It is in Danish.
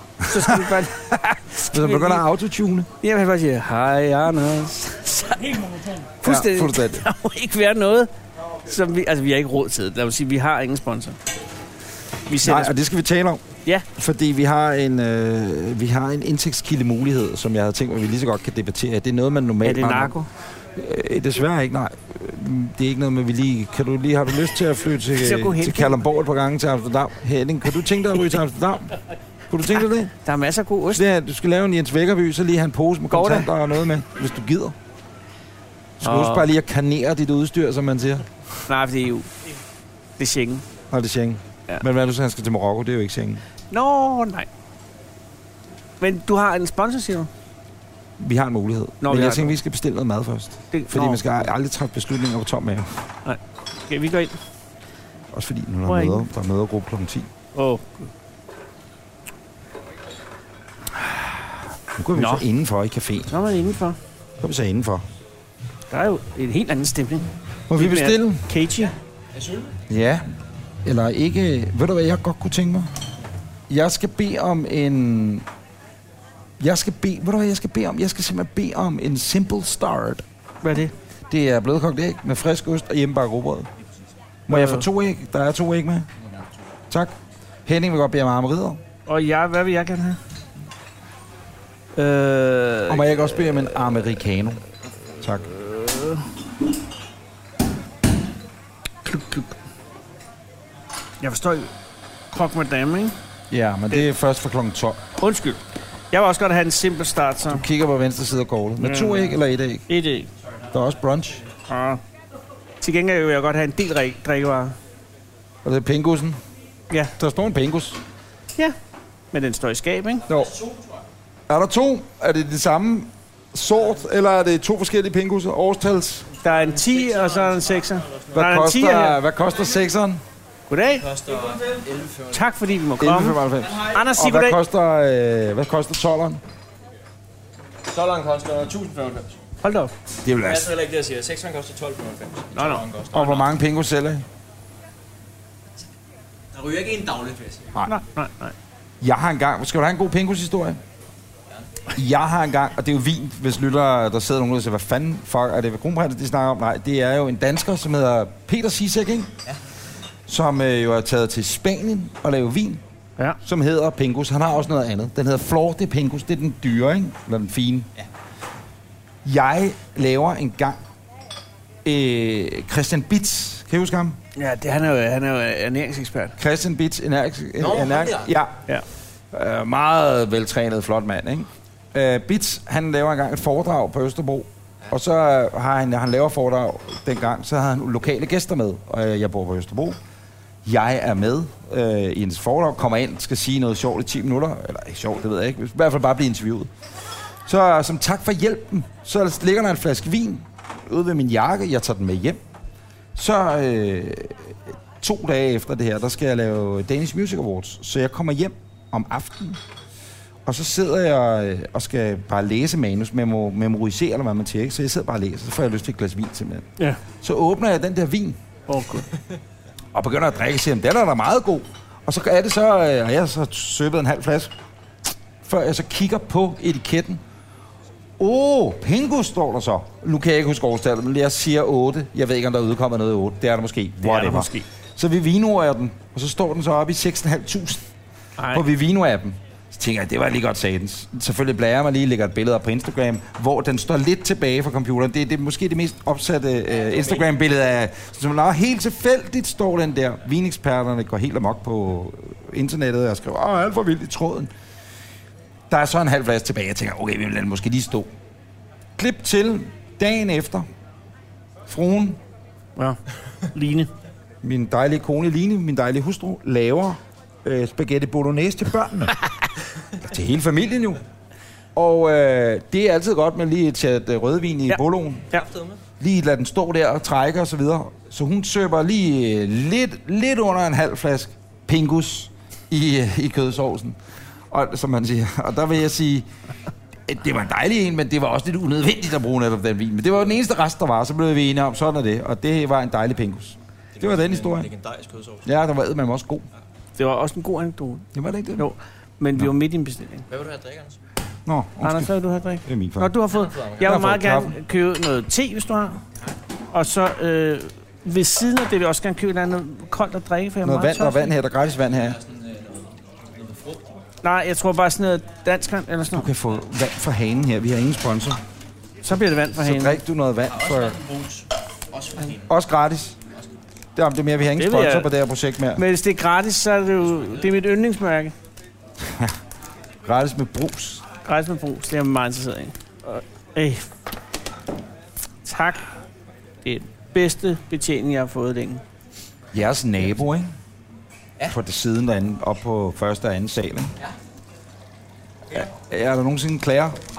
så skal du bare... hvis han begynder at autotune. Jamen, han bare siger, hej Anders. Så, fuldstændig. Ja, fuldstændig. Der må ikke være noget, som vi... Altså, vi har ikke råd til det. Lad mig sige, vi har ingen sponsor. Vi sælger... Nej, og det skal vi tale om. Ja. Fordi vi har en, øh, vi har en indtægtskildemulighed, som jeg havde tænkt mig, at vi lige så godt kan debattere. Det er noget, man normalt... er det bare- narko? Øh, desværre ikke, nej. Øh, Det er ikke noget med, vi lige... Kan du lige... Har du lyst til at flytte til, Så kunne til Henning- Kalamborg et par gange til Amsterdam? Henning, kan du tænke dig at ryge til Amsterdam? Kunne du tænke dig det? Der er masser af god ost. Det er, at du skal lave en Jens Vækkerby, så lige have en pose med Går det? kontanter og noget med, hvis du gider. Du skal Åh. huske bare lige at kanere dit udstyr, som man siger. Nej, for det er EU. Det er Schengen. Og det er Schengen. Ja. Ja. Men hvad er det så, han skal til Marokko? Det er jo ikke Schengen. Nå, nej. Men du har en sponsor, siger du? Vi har en mulighed. Nå, Nå, vi Men har jeg det. tænker, vi skal bestille noget mad først. Det, Fordi Nå, Nå. man skal aldrig træffe beslutninger på tom mave. Okay, vi går ind. Også fordi nu Hvor er er der I? møder, der er mødergruppe kl. 10. Åh, oh, Nu går vi Nå. så indenfor i caféen. så er man indenfor. Så er vi så indenfor. Der er jo en helt anden stemning. Må vi Lidt mere. bestille? Cagey. Ja. Eller ikke... Ved du, hvad jeg godt kunne tænke mig? Jeg skal bede om en... Jeg skal bede... Ved du, hvad jeg skal bede om? Jeg skal simpelthen bede om en simple start. Hvad er det? Det er blødkogt æg med frisk ost og hjemmebagt råbrød. Må jeg få to æg? Der er to æg med. Tak. Henning vil godt bede om armerider. Og jeg, hvad vil jeg gerne have? Øh, Og må jeg ikke også bede om en americano? Tak. klub, klub. Jeg forstår ikke. Krok madame, ikke? Ja, men det er først fra kl. 12. Undskyld. Jeg vil også godt have en simpel start, så. Kigger på venstre side af kortet. Med Mm. to æg eller et æg? Et æg. Der er også brunch. Og til gengæld vil jeg godt have en del rik- drikkevarer. Og det er pingussen. Ja. Der står en pingus. Ja. Men den står i skab, ikke? Jo. Er der to? Er det det samme sort, eller er det to forskellige pingusser? Årstals? Der er en 10, og så er der en 6'er. Hvad der er en 10'er koster, her. hvad koster sekseren? Goddag. Tak fordi vi må komme. 11,95. Anders, sig Og hvad goddag. koster, øh, hvad koster tolleren? Så langt koster 1095. Hold da op. Det vil Jeg er heller ikke det, jeg siger. 6 koster 1295. Nå, nå. Og hvor mange pingos sælger I? Der ryger ikke en daglig fest. Nej, nej, nej. Jeg har engang... Skal du have en god pingushistorie? Jeg har engang, og det er jo vin, hvis lytter, der sidder nogen ud og siger, hvad fanden fuck er det kronprinsen, de snakker om? Nej, det er jo en dansker, som hedder Peter Sisek, ikke? Ja. Som øh, jo er taget til Spanien og laver vin, Ja. som hedder Pingus. Han har også noget andet. Den hedder Flor de Pingus. Det er den dyre, ikke? Eller den fine. Ja. Jeg laver engang øh, Christian Bitz. Kan I huske ham? Ja, det, han er jo, han er jo ernæringsekspert. Christian Bitz, energisk. Nå, ham der. ja. Ja. Øh, meget veltrænet, flot mand, ikke? Øh, Bitz, han laver engang et foredrag på Østerbro, og så øh, har han, han laver foredrag dengang, så har han lokale gæster med, og øh, jeg bor på Østerbro. Jeg er med øh, i hendes foredrag, kommer ind, skal sige noget sjovt i 10 minutter, eller ikke sjovt, det ved jeg ikke, i hvert fald bare blive interviewet. Så øh, som tak for hjælpen, så ligger der en flaske vin ude ved min jakke, jeg tager den med hjem. Så øh, to dage efter det her, der skal jeg lave Danish Music Awards. Så jeg kommer hjem om aftenen, og så sidder jeg øh, og skal bare læse manus, memo- memorisere eller hvad man siger. Ikke? Så jeg sidder bare og læser, så får jeg lyst til et glas vin simpelthen. Ja. Så åbner jeg den der vin, Åh, oh, gud. og begynder at drikke, siger, "Jamen, den er da meget god. Og så er det så, øh, og jeg har så søbet en halv flaske, før jeg så kigger på etiketten. Åh, oh, Pingus står der så. Nu kan jeg ikke huske årstallet, men jeg siger 8. Jeg ved ikke, om der er udkommet noget i 8. Det er der måske. Det er der Whatever. måske. Så vi vinoer jeg den, og så står den så oppe i 6.500 Ej. på Vivino-appen. Så tænker jeg, det var lige godt satens. Selvfølgelig blærer jeg mig lige, lægger et billede op på Instagram, hvor den står lidt tilbage fra computeren. Det er det, er måske det mest opsatte øh, Instagram-billede af... Som, nå, helt tilfældigt står den der. Vineksperterne går helt amok på øh, internettet og skriver, åh, alt for vildt i tråden. Der er så en halv flaske tilbage. Jeg tænker, okay, vi vil lade den måske lige stå. Klip til dagen efter. fruen, Ja. Line. min dejlige kone Line, min dejlige hustru, laver øh, spaghetti bolognese til børnene. til hele familien jo. Og øh, det er altid godt med lige et chat øh, rødvin i Ja. ja. bolloen. Lige lade den stå der og trække og så videre. Så hun søber lige øh, lidt, lidt under en halv flaske pingus i, øh, i kødsovsen. Og, som man siger. Og der vil jeg sige, at det var en dejlig en, men det var også lidt unødvendigt at bruge netop den vin. Men det var jo den eneste rest, der var, så blev vi enige om, sådan er det. Og det var en dejlig pingus. Det var den historie. Legendarisk kødsovs. Ja, der var man også god. Det var også en god anekdote. Det var det ikke det? Jo, men vi var midt i en bestilling. Hvad vil du have at drikke, Anders? Nå, Anders, undskyld. hvad vil du have at drikke? Det er min Nå, far. du har fået... Jeg har vil meget fået gerne kaffen. købe noget te, hvis du har. Og så øh, ved siden af det vil jeg også gerne købe noget andet koldt at drikke, for jeg er Noget meget vand, der er tør. vand her, der er gratis vand her. Nej, jeg tror bare sådan noget dansk vand eller sådan Du noget. kan få vand fra hanen her, vi har ingen sponsor. Så bliver det vand for Så hende. drik du noget vand for... Brugs. Også for din. Også gratis. Det er, det er mere, vi har ingen Det vil sponsor jeg- på det her projekt mere. Men hvis det er gratis, så er det jo... Det er mit yndlingsmærke. Gratis med brus. Gratis med brus, det er jeg meget interesseret i. Og, øh, tak. Det er den bedste betjening, jeg har fået længe. Jeres nabo, ikke? Ja. På det siden derinde, op på første og anden sal, ikke? Ja. Er, er der nogensinde en klager